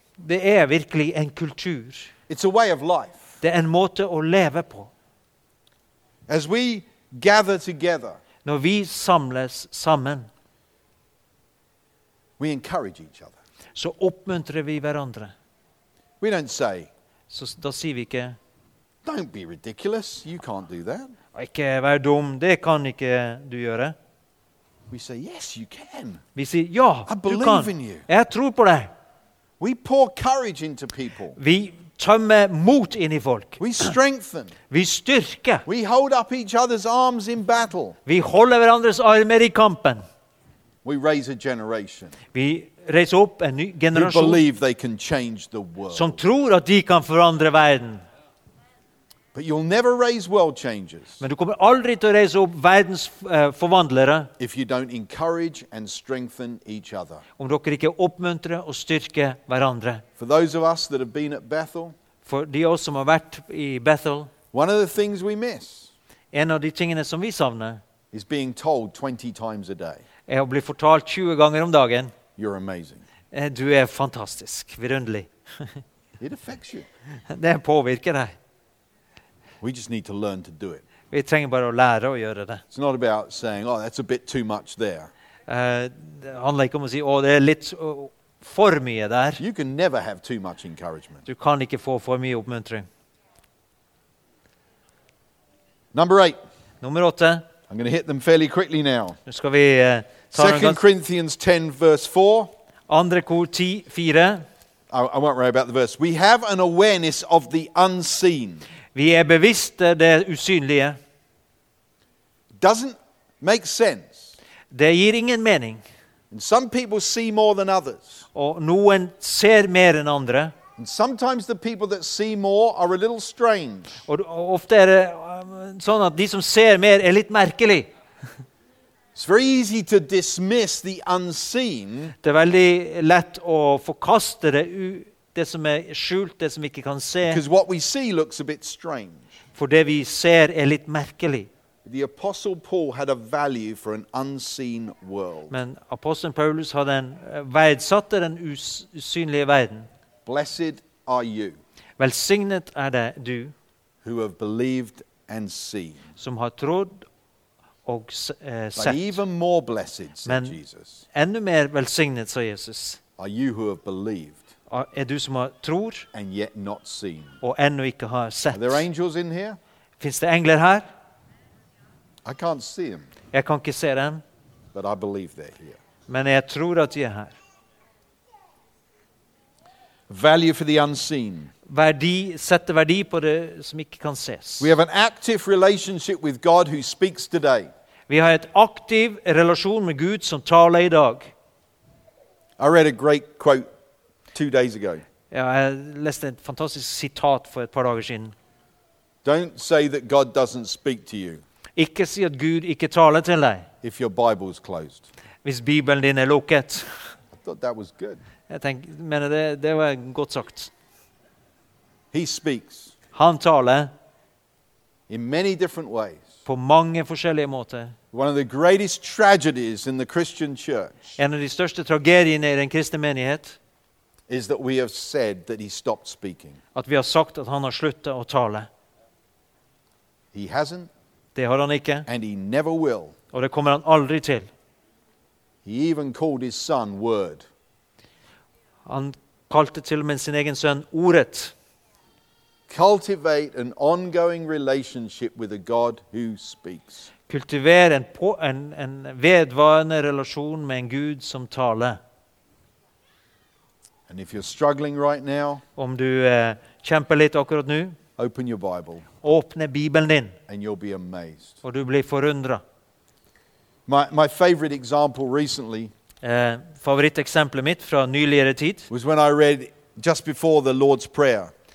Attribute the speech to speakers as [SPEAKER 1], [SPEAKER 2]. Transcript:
[SPEAKER 1] Det er virkelig en kultur.
[SPEAKER 2] it's a way of life.
[SPEAKER 1] Det er en måte å leve på.
[SPEAKER 2] As we gather together,
[SPEAKER 1] Når vi samles sammen,
[SPEAKER 2] we encourage each other.
[SPEAKER 1] så oppmuntrer vi hverandre.
[SPEAKER 2] We don't say,
[SPEAKER 1] Så s- da sier vi ikke
[SPEAKER 2] don't be ridiculous, you can't do that.
[SPEAKER 1] 'Ikke vær dum, det kan ikke du gjøre'.
[SPEAKER 2] We say, yes, you can.
[SPEAKER 1] Vi sier 'ja,
[SPEAKER 2] I
[SPEAKER 1] du
[SPEAKER 2] believe in you.
[SPEAKER 1] kan'. Jeg tror på deg.
[SPEAKER 2] We pour courage into people,
[SPEAKER 1] Vi tømmer mot inn i folk.
[SPEAKER 2] we strengthen,
[SPEAKER 1] Vi styrker.
[SPEAKER 2] we hold up each other's arms in battle,
[SPEAKER 1] Vi holder hverandres armer i kampen.
[SPEAKER 2] we raise a generation
[SPEAKER 1] Vi reiser opp en ny
[SPEAKER 2] who
[SPEAKER 1] generasjon
[SPEAKER 2] believe they can change the world.
[SPEAKER 1] som tror at de kan forandre verden.
[SPEAKER 2] But you'll never raise world changers
[SPEAKER 1] Men du kommer aldri til å reise opp verdens eh, forvandlere
[SPEAKER 2] if you don't encourage and strengthen each other.
[SPEAKER 1] om dere ikke oppmuntrer og styrker hverandre.
[SPEAKER 2] For those of us that have been at Bethel,
[SPEAKER 1] For de av oss som har vært i Bethel,
[SPEAKER 2] one of the things we miss
[SPEAKER 1] en av de tingene som vi savner,
[SPEAKER 2] is being told 20 times a day,
[SPEAKER 1] er å bli fortalt 20 ganger om dagen
[SPEAKER 2] You're amazing.
[SPEAKER 1] eh, du er fantastisk, vidunderlig.
[SPEAKER 2] It affects you.
[SPEAKER 1] Det påvirker deg.
[SPEAKER 2] We just need to learn to do it.
[SPEAKER 1] Vi trenger bare å lære å gjøre det.
[SPEAKER 2] It's not about saying, Oh, that's a bit too much there.
[SPEAKER 1] Eh, Det handler ikke om å si å, det er litt å, for mye der.
[SPEAKER 2] You can never have too much encouragement.
[SPEAKER 1] Du kan ikke få for mye oppmuntring.
[SPEAKER 2] Number eight.
[SPEAKER 1] Nummer åtte.
[SPEAKER 2] I'm going to hit them fairly quickly now.
[SPEAKER 1] Nå skal vi eh, ta noen
[SPEAKER 2] 2
[SPEAKER 1] ganske
[SPEAKER 2] Corinthians 10, verse 4.
[SPEAKER 1] Andre kor 10, 4.
[SPEAKER 2] I, I won't worry about the verse. We have an awareness of the unseen.
[SPEAKER 1] Vi er bevisste det usynlige.
[SPEAKER 2] Doesn't make sense.
[SPEAKER 1] Det gir ingen mening.
[SPEAKER 2] And some people see more than others.
[SPEAKER 1] Og noen ser mer enn andre.
[SPEAKER 2] And sometimes the people that see more are a little strange.
[SPEAKER 1] Og og ofte er det eh, sånn at de som ser mer, er litt merkelig.
[SPEAKER 2] It's very easy to dismiss the unseen
[SPEAKER 1] Det er veldig lett å forkaste det, u det som er skjult, det som ikke kan se.
[SPEAKER 2] because what we see looks a bit strange.
[SPEAKER 1] For det vi ser, er litt merkelig.
[SPEAKER 2] The Apostle Paul had a value for an unseen world.
[SPEAKER 1] Men apostelen Paulus hadde en eh, verdsatte den us usynlige verden.
[SPEAKER 2] Blessed are you
[SPEAKER 1] Velsignet er det du
[SPEAKER 2] who have believed and seen.
[SPEAKER 1] som har trodd og s- eh,
[SPEAKER 2] But
[SPEAKER 1] sett.
[SPEAKER 2] even more blessed, said
[SPEAKER 1] Men-
[SPEAKER 2] Jesus,
[SPEAKER 1] Enda mer velsignet, sa Jesus,
[SPEAKER 2] are you who have believed
[SPEAKER 1] er er du som har tror
[SPEAKER 2] and yet not seen.
[SPEAKER 1] og ennå ikke har
[SPEAKER 2] Are
[SPEAKER 1] sett.
[SPEAKER 2] there angels in here?
[SPEAKER 1] Fins det engler her?
[SPEAKER 2] I can't see them,
[SPEAKER 1] Jeg kan ikke se dem,
[SPEAKER 2] but I believe they're here.
[SPEAKER 1] men jeg tror at de er her.
[SPEAKER 2] Value for the unseen.
[SPEAKER 1] Verdi, sette verdi på det som ikke kan ses.
[SPEAKER 2] We have an active relationship with God who speaks today.
[SPEAKER 1] Vi har et aktiv relasjon med Gud som taler i dag.
[SPEAKER 2] I read a great quote two days ago.
[SPEAKER 1] Ja, Jeg leste et fantastisk sitat for et par dager siden.
[SPEAKER 2] Don't say that God doesn't speak to you
[SPEAKER 1] Ikke si at Gud ikke taler til deg
[SPEAKER 2] if your Bible's closed.
[SPEAKER 1] hvis Bibelen din er lukket.
[SPEAKER 2] I thought that was good.
[SPEAKER 1] Jeg tenker, mener det, det var godt sagt.
[SPEAKER 2] He speaks
[SPEAKER 1] Han taler
[SPEAKER 2] in many different ways.
[SPEAKER 1] på mange forskjellige måter.
[SPEAKER 2] One of the greatest tragedies in the Christian church
[SPEAKER 1] En av de største tragediene i den kristne menighet
[SPEAKER 2] is that we have said that he stopped speaking.
[SPEAKER 1] at vi har sagt at han har slutta å tale.
[SPEAKER 2] He hasn't,
[SPEAKER 1] Det har han ikke,
[SPEAKER 2] and he never will.
[SPEAKER 1] og det kommer han aldri til.
[SPEAKER 2] He even called his son Word.
[SPEAKER 1] Han kalte til og med sin egen sønn Ordet.
[SPEAKER 2] Cultivate an ongoing relationship with a God who speaks.
[SPEAKER 1] Kultivere en, på, en, en vedvarende relasjon med en Gud som taler.
[SPEAKER 2] And if you're struggling right now,
[SPEAKER 1] Om du eh, kjemper litt akkurat nå,
[SPEAKER 2] open your Bible
[SPEAKER 1] åpne Bibelen din,
[SPEAKER 2] and you'll be amazed.
[SPEAKER 1] og du blir forundra.
[SPEAKER 2] My, my favorite example recently
[SPEAKER 1] Eh, favoritteksempelet mitt fra nyligere tid,
[SPEAKER 2] was when I read just before the Lord's Prayer.